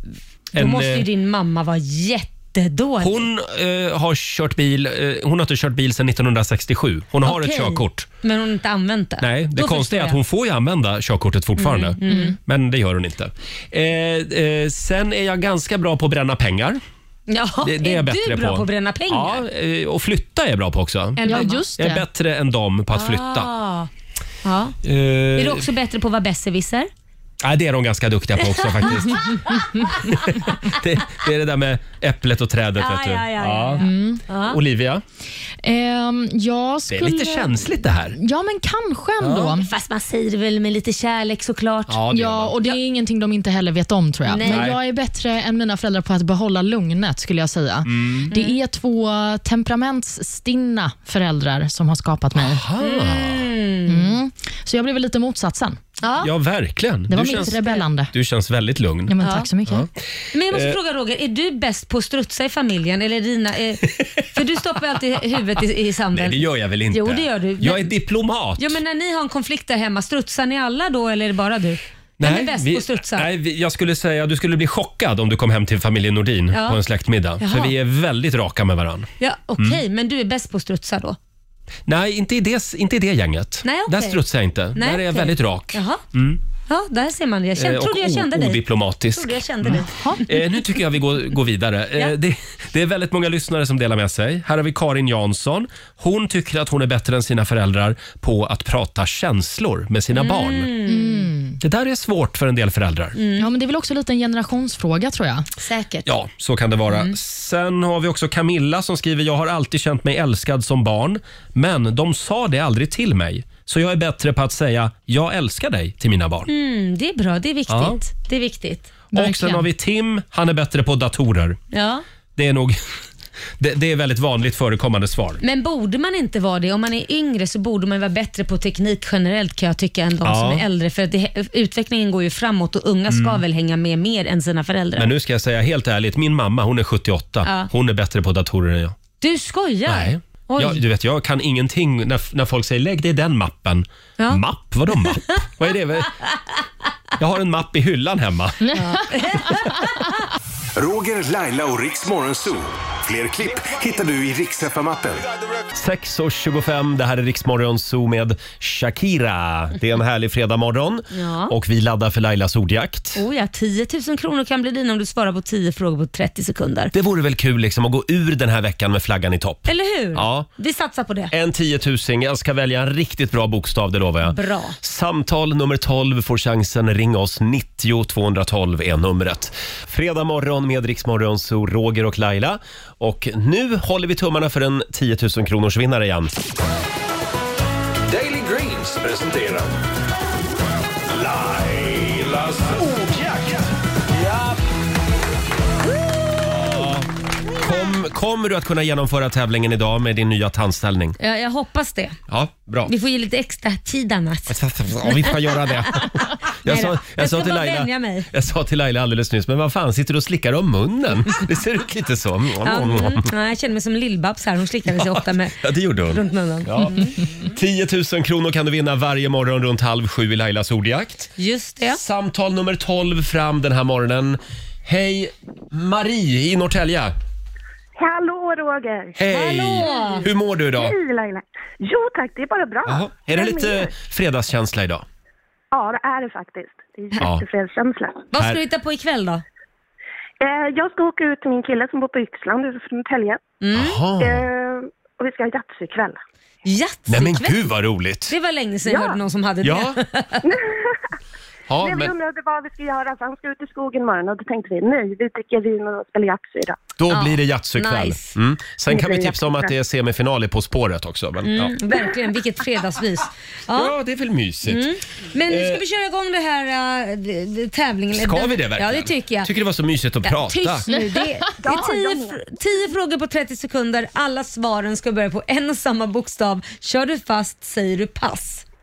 Då En, måste ju eh, din mamma vara jättedålig. hon eh, har kört bil, eh, hon har inte kört bil sedan 1967. Hon har ett Okej. körkort. Men hon har inte använt det. Nej, det Då konstiga är att förstår Mm, hon får ju använda körkortet fortfarande. Men det gör hon inte. Eh, eh, sen är jag ganska bra på att bränna pengar. Ja, Det, det är, jag bättre du bra på att bränna pengar? Ja, eh, och flytta är jag bra på också. Än Ja, mamma? just Jag är det. bättre än dem på att flytta. Ah. Ja. Eh, Är du också bättre på att vara besserwisser? nej, det är de ganska duktiga på också faktiskt. det, det är det där med äpplet och trädet. Ja, vet du. ja, ja, ja, ja. Mm. Ja. Olivia, Ehm, jag det skulle... är lite känsligt det här. Ja, men kanske ändå. Fast man säger det väl med lite kärlek såklart. Ja, det är Ja, man. och det är ingenting de inte heller vet om tror jag. Nej. Men jag är bättre än mina föräldrar på att behålla lugnet skulle jag säga. Mm. Det är två temperamentstinna föräldrar som har skapat mig. Mm. Mm. Så jag blev väl lite motsatsen. Ja, verkligen. Det var Du mitt känns, rebellande. du känns väldigt lugn. Ja, men Tack så mycket. Men jag måste Eh. fråga Roger, är du bäst på att strutsa i familjen? Eller dina, eh, för du stoppar ju alltid huvudet i, i Nej, sanden. det gör jag väl inte? Jo, det gör du. Jag är Men- diplomat. Jo, men när ni har en konflikt där hemma, strutsar ni alla då eller är det bara du? Vem är bäst på att strutsa? nej, vi, jag skulle säga att du skulle bli chockad om du kom hem till familjen Nordin Ja. på en släktmiddag. För Jaha. vi är väldigt raka med varandra. Ja, Okej, Mm. men du är bäst på att strutsa då? Nej, inte i det, inte i det gänget. Nej, okej. Där strutsar jag inte. Nej, där är jag okej. väldigt rak. Jaha. Ja, där ser man det. Jag Mm. Eh, kände, och trodde jag o- kände dig. odiplomatisk. Trodde jag kände dig. Eh, nu tycker jag vi går, går vidare. Eh, Ja. det, det är väldigt många lyssnare som delar med sig. Här har vi Karin Jansson. Hon tycker att hon är bättre än sina föräldrar på att prata känslor med Mm. sina barn. Det där är svårt för en del föräldrar. Mm. Ja, men det är väl också lite en generationsfråga tror jag. Säkert. Ja, så kan det vara. Mm. Sen har vi också Camilla som skriver “Jag har alltid känt mig älskad som barn, men de sa det aldrig till mig. Så jag är bättre på att säga “Jag älskar dig” till mina barn”. Mm, det är bra, det är viktigt. Ja. Det är viktigt. Och sen verkligen. har vi Tim, han är bättre på datorer. Ja. Det är nog... Det, det är väldigt vanligt förekommande svar. Men borde man inte vara det? Om man är yngre så borde man vara bättre på teknik generellt kan jag tycka än de Ja. som är äldre. För att det, utvecklingen går ju framåt och unga ska väl hänga med mer än sina föräldrar. Mm. Men nu ska jag säga helt ärligt, min mamma hon är 78. Ja. Hon är bättre på datorer än jag. Du skojar? Nej. Oj. Jag, du vet, jag kan ingenting när, när folk säger “lägg dig i den mappen”. Ja. Mapp? Vadå mapp? Vad är det? Jag har en mapp i hyllan hemma. Roger, Laila och Riks Morgonzoo. Fler klipp hittar du i Riks FM-appen. 6.25, det här är Riksmorgon Zoo med Shakira. Det är en härlig fredagmorgon Ja. och vi laddar för Lailas ordjakt. Oh ja, 10 000 kronor kan bli dina om du svarar på 10 frågor på 30 sekunder. Det vore väl kul liksom att gå ur den här veckan med flaggan i topp. Eller hur? Ja. Vi satsar på det. En tiotusing. Jag ska välja en riktigt bra bokstav, det lovar jag. Bra. Samtal nummer 12 får chansen. Ring oss. 90 212 är numret. Fredag morgon med Riksmorgon Zoo, Roger och Laila. Och nu håller vi tummarna för en 10 000 kronors vinnare igen. Daily Greens presenterar Lailas ordjakt. Kom, kommer du att kunna genomföra tävlingen idag med din nya tandställning? Jag, jag hoppas det. Ja, bra. Vi får ge lite extra tid annars. Ja, vi ska göra det. Jag Nej då, sa, jag, jag sa ska till bara Laila, vänja mig. jag sa till Laila alldeles nyss, men vad fan sitter du och slickar om munnen? Det ser ut lite så. Ja, mm, ja, jag känner mig som Lill-Babs här. Hon slickade sig ofta med Ja, det gjorde hon. runt munnen. Ja. 10 000 kronor kan du vinna varje morgon runt halv sju i Lailas ordjakt. Just det. Samtal nummer 12 fram den här morgonen. Hej, Marie i Norrtälje. Hallå Roger! Hej! Hallå! Hur mår du idag? Hej Laila! Jo tack, det är bara bra. Jaha. Är det Vem lite fredagskänsla idag? Ja, det är det faktiskt. Det är Ja. jättefredskänsla. Vad Här- ska du hitta på ikväll då? Eh, jag ska åka ut till min kille som bor på Yxland utanför Norrtälje. Mm. Jaha. Eh, och vi ska ha jazzikväll. Nej men Yatzy-kväll. gud vad roligt! Det var länge sedan jag Ja. hörde någon som hade Ja. det. ja Nej, vi men undrade vad vi ska göra för han ska ut i skogen imorgon och då tänkte vi nej, vi dricker vin och spelar jazz idag. då blir det jazzykväll. nice. Mm. Sen kan Det vi blir tipsa om att det är semifinal i På spåret också. Men, ja. Verkligen, vilket fredagsvis. Mm. Ja. Mm. ja, det är väl mysigt. Men nu ska vi köra igång det här äh, d- d- tävlingen. eh, Ska vi det verkligen? Ja, det tycker jag. Tycker det var så mysigt att Ja, prata. Tyst nu. Det, det Ja, är tio, jag med. fr- tio frågor på 30 sekunder. Alla svaren ska börja på en och samma bokstav. Kör du fast säger du pass.